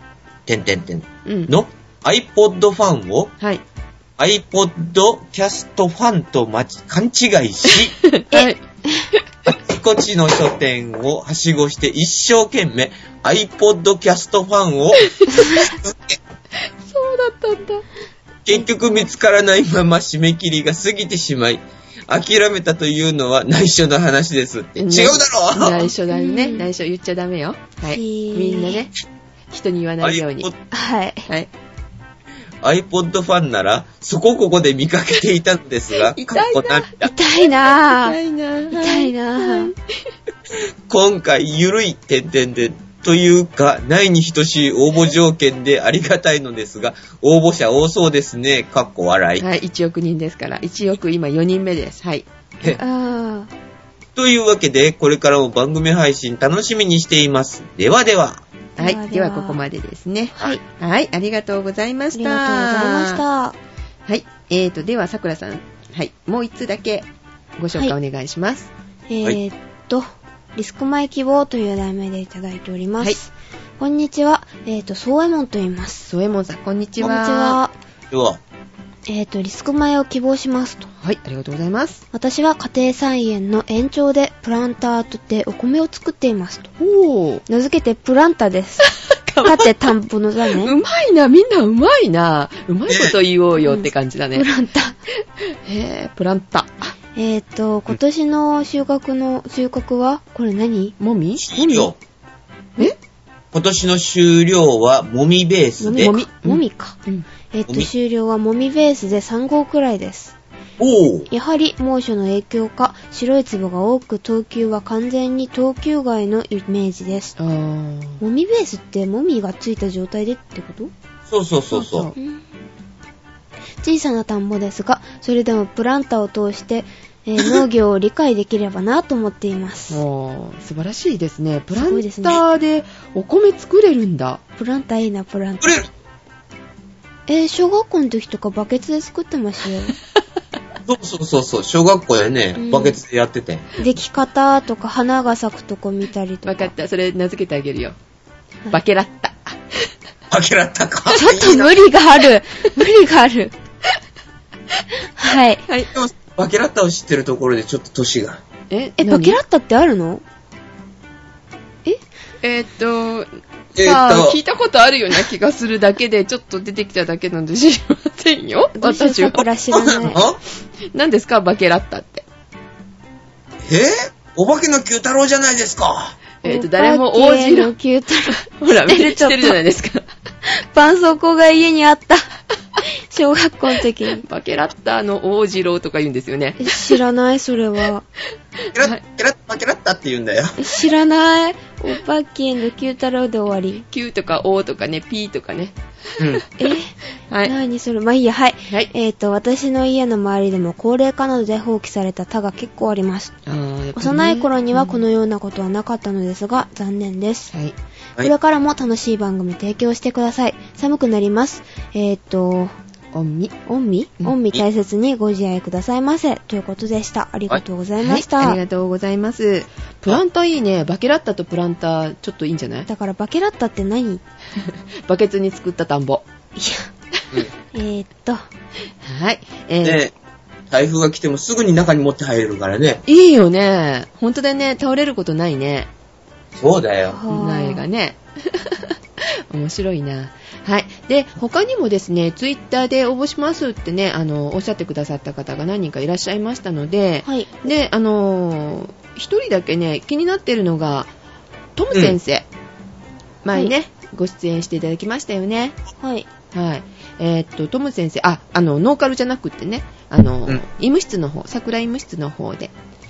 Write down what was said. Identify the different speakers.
Speaker 1: 点点点
Speaker 2: うん。
Speaker 1: の iPod ファンを
Speaker 2: はい。
Speaker 1: iPod キャストファンとまち勘違いし、
Speaker 2: はい。
Speaker 1: あちこちの書店をはしごして一生懸命 iPod キャストファンを
Speaker 2: そうだったんだ。
Speaker 1: 結局見つからないまま締め切りが過ぎてしまい、諦めたというのは内緒の話ですって。違うだろ
Speaker 2: 内緒だね。
Speaker 3: うん
Speaker 2: 内緒言っちゃダメよ。はい。
Speaker 3: へー
Speaker 2: みんなね、人に言わないように。
Speaker 3: はい。
Speaker 2: はい。
Speaker 1: iPod ファンなら、そこここで見かけていたのですが、
Speaker 2: 痛い
Speaker 1: 過
Speaker 2: な
Speaker 1: 去涙
Speaker 3: 痛い な
Speaker 2: 痛
Speaker 3: ぁ。
Speaker 2: いなぁ。
Speaker 3: 痛いなぁ。
Speaker 1: 今回、ゆるい点々で、というか、ないに等しい応募条件でありがたいのですが、応募者多そうですね。かっこ笑い。
Speaker 2: はい、1億人ですから。1億今4人目です。はい。
Speaker 3: あー
Speaker 1: というわけで、これからも番組配信楽しみにしています。ではでは。
Speaker 2: は。
Speaker 3: ではい
Speaker 2: ではここまでですね。
Speaker 3: はい。
Speaker 2: はい、ありがとうございま
Speaker 3: あ
Speaker 2: し
Speaker 3: り
Speaker 2: た。
Speaker 3: がとうございました。
Speaker 2: はい。えーと、では、さくらさん。はい。もう一通だけご紹介
Speaker 3: は
Speaker 2: お願いします。
Speaker 1: はい
Speaker 3: えーっと、リスク前希望という題名でいただいております。こんにちは。えーっと、そうえもんと言います。
Speaker 2: ソエモンさん、こんにちは。
Speaker 3: こんにち。は。
Speaker 1: では、
Speaker 3: えーっと、リスク前を希望しますと。
Speaker 2: はい、ありがとうございます。
Speaker 3: 私は家庭菜園の延長でプランターとてお米を作っていますと。
Speaker 2: おー。
Speaker 3: 名付けてプランタです。 縦田んぼの種。
Speaker 2: うまいな、みんなうまいな。うまいこと言おうよって感じだね
Speaker 3: プ。ランタ。
Speaker 2: へぇ、プランタ。
Speaker 3: えーっと、今年の収穫の、収穫はこれ何
Speaker 2: もみ
Speaker 1: 終了。
Speaker 2: え
Speaker 1: 今年の終了は、もみベースで
Speaker 2: も。み
Speaker 3: もみか。
Speaker 2: うん。
Speaker 3: えーっ
Speaker 1: も
Speaker 3: と、
Speaker 1: み
Speaker 3: 終了はもみベースで3号くらいです。
Speaker 1: おー。
Speaker 3: やはり猛暑の影響か、白い粒が多く等級は完全に等級外のイメージです。
Speaker 2: あー。
Speaker 3: もみベースってもみがついた状態でってこと
Speaker 1: そうそうそうそう。
Speaker 2: そう
Speaker 3: 小さな田んぼですが、それでもプランターを通して、え ー農業を理解できればなと思っています。
Speaker 2: もう、素晴らしいですね。プラン
Speaker 3: す
Speaker 2: タ
Speaker 3: ごいですね
Speaker 2: ーでお米作れるんだ。
Speaker 3: プランターいいな、プランタ
Speaker 1: くれる
Speaker 3: ー。えー小学校の時とかバケツで作ってました よ。
Speaker 1: そうそうそうそう。小学校でね
Speaker 3: う、ん
Speaker 1: バケツでやってて。
Speaker 3: でき方とか花が咲くとこ見たりと
Speaker 2: わ
Speaker 3: か。
Speaker 2: かった。それ名付けてあげるよ。バケラッ タ。
Speaker 1: あけらった か。
Speaker 3: ちょっと無理がある。無理がある。はい。
Speaker 2: はい。
Speaker 1: でも、バケラッタを知ってるところでちょっと歳が。
Speaker 2: え
Speaker 3: え、
Speaker 2: 何
Speaker 3: バケラッタってあるのえ
Speaker 2: えーっと、
Speaker 1: えー
Speaker 2: さあ、
Speaker 1: っ
Speaker 2: 聞いたことあるような気がするだけで、ちょっと出てきただけなんで知りませんよ。
Speaker 3: どうしよう
Speaker 2: 私は。
Speaker 3: 桜知
Speaker 1: と、
Speaker 3: ら
Speaker 1: そうな
Speaker 3: ない。
Speaker 1: の
Speaker 2: 何ですか、バケラッタって。
Speaker 1: えーお化けの九太郎じゃないですか。
Speaker 2: えーっと、誰も応じ
Speaker 3: お化けの
Speaker 2: る。
Speaker 3: キュート
Speaker 2: ほら、命令してるじゃないですか。
Speaker 3: 絆創膏が家にあった。 小学校の時に。
Speaker 2: バケラッタの王次郎とか言うんですよね。
Speaker 3: え知らない、それは。
Speaker 1: バケラッ
Speaker 2: はい
Speaker 1: バケラッタ、バケラッタって言うんだよ。
Speaker 3: え知らない。お化けの九太郎で終わり。
Speaker 2: Q とか O とかね、P とかね。
Speaker 1: うん。
Speaker 3: え、
Speaker 2: はい
Speaker 3: 何それまあいいや、はい。
Speaker 2: はい
Speaker 3: えっ、と、私の家の周りでも高齢化などで放棄された他が結構あります。
Speaker 2: あーやっぱりね
Speaker 3: 幼い頃にはこのようなことはなかったのですが、残念です。
Speaker 2: はい。
Speaker 3: こ
Speaker 1: はい
Speaker 3: れからも楽しい番組提供してください。寒くなります。えっ、と、
Speaker 2: おみ。
Speaker 3: 恩美
Speaker 2: うん
Speaker 3: 恩美大切にご自愛くださいませ。ということでした。ありがとうございました。
Speaker 2: はいありがとうございます。プランターいいね。バケラッタとプランター、ちょっといいんじゃない
Speaker 3: だから、バケラッタって何いや、
Speaker 2: バケツに作った田んぼ。
Speaker 3: えー、っと、
Speaker 2: はい。えー
Speaker 1: ね台風が来てもすぐに中に持って入れるからね。
Speaker 2: いいよね。本当だね。倒れることないね。
Speaker 1: そうだよ。
Speaker 3: はあ
Speaker 2: 苗がね。 面白いな。はい。で、他にもですね、ツイッターで応募しますってね、あの、おっしゃってくださった方が何人かいらっしゃいましたので、
Speaker 3: はい。
Speaker 2: で、あのー一人だけね、気になってるのが、トム先生。前ね、ご出演していただきましたよね。
Speaker 3: はい。
Speaker 2: はい。えーっと、トム先生、あ、あの、ノーカルじゃなくってね、あの、
Speaker 1: うん
Speaker 2: 医務室の方、桜医務室の方で、